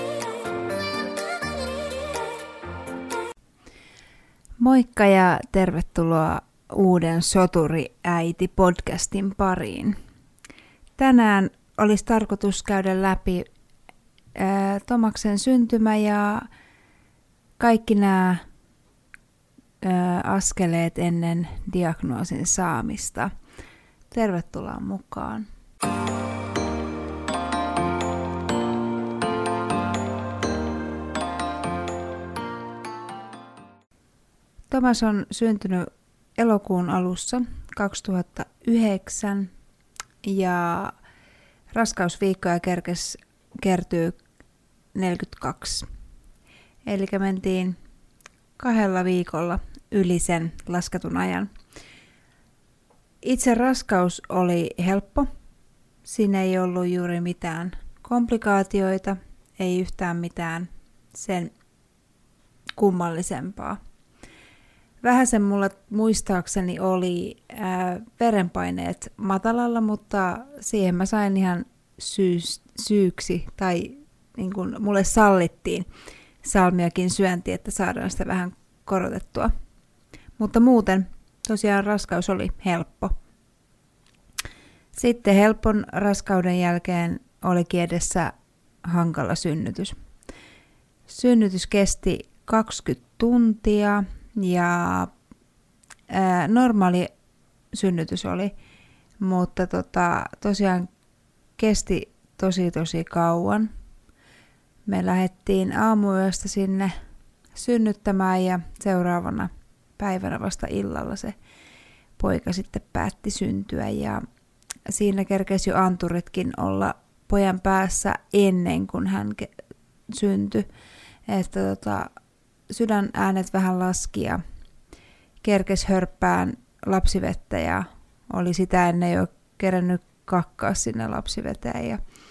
Moikka ja tervetuloa uuden Soturi-äiti podcastin pariin. Tänään olisi tarkoitus käydä läpi Tomaksen syntymä ja kaikki nämä askeleet ennen diagnoosin saamista. Tervetuloa mukaan. Tomas on syntynyt elokuun alussa 2009 ja raskausviikkoja kerkes kertyy 42. Eli mentiin kahdella viikolla yli sen lasketun ajan. Itse raskaus oli helppo. Siinä ei ollut juuri mitään komplikaatioita, ei yhtään mitään sen kummallisempaa. Vähän sen mulla muistaakseni oli ää, verenpaineet matalalla, mutta siihen mä sain ihan syys, syyksi tai niin kuin mulle sallittiin salmiakin syönti, että saadaan sitä vähän korotettua. Mutta muuten tosiaan raskaus oli helppo. Sitten helpon raskauden jälkeen olikin edessä hankala synnytys. Synnytys kesti 20 tuntia ja ää, normaali synnytys oli, mutta tota, tosiaan kesti tosi tosi kauan. Me lähdettiin aamuyöstä sinne synnyttämään ja seuraavana päivänä vasta illalla se poika sitten päätti syntyä ja siinä kerkesi jo anturitkin olla pojan päässä ennen kuin hän ke- syntyi. Että tota, sydän äänet vähän laski ja kerkes hörppään lapsivettä ja oli sitä ennen jo kerännyt kakkaa sinne lapsiveteen ja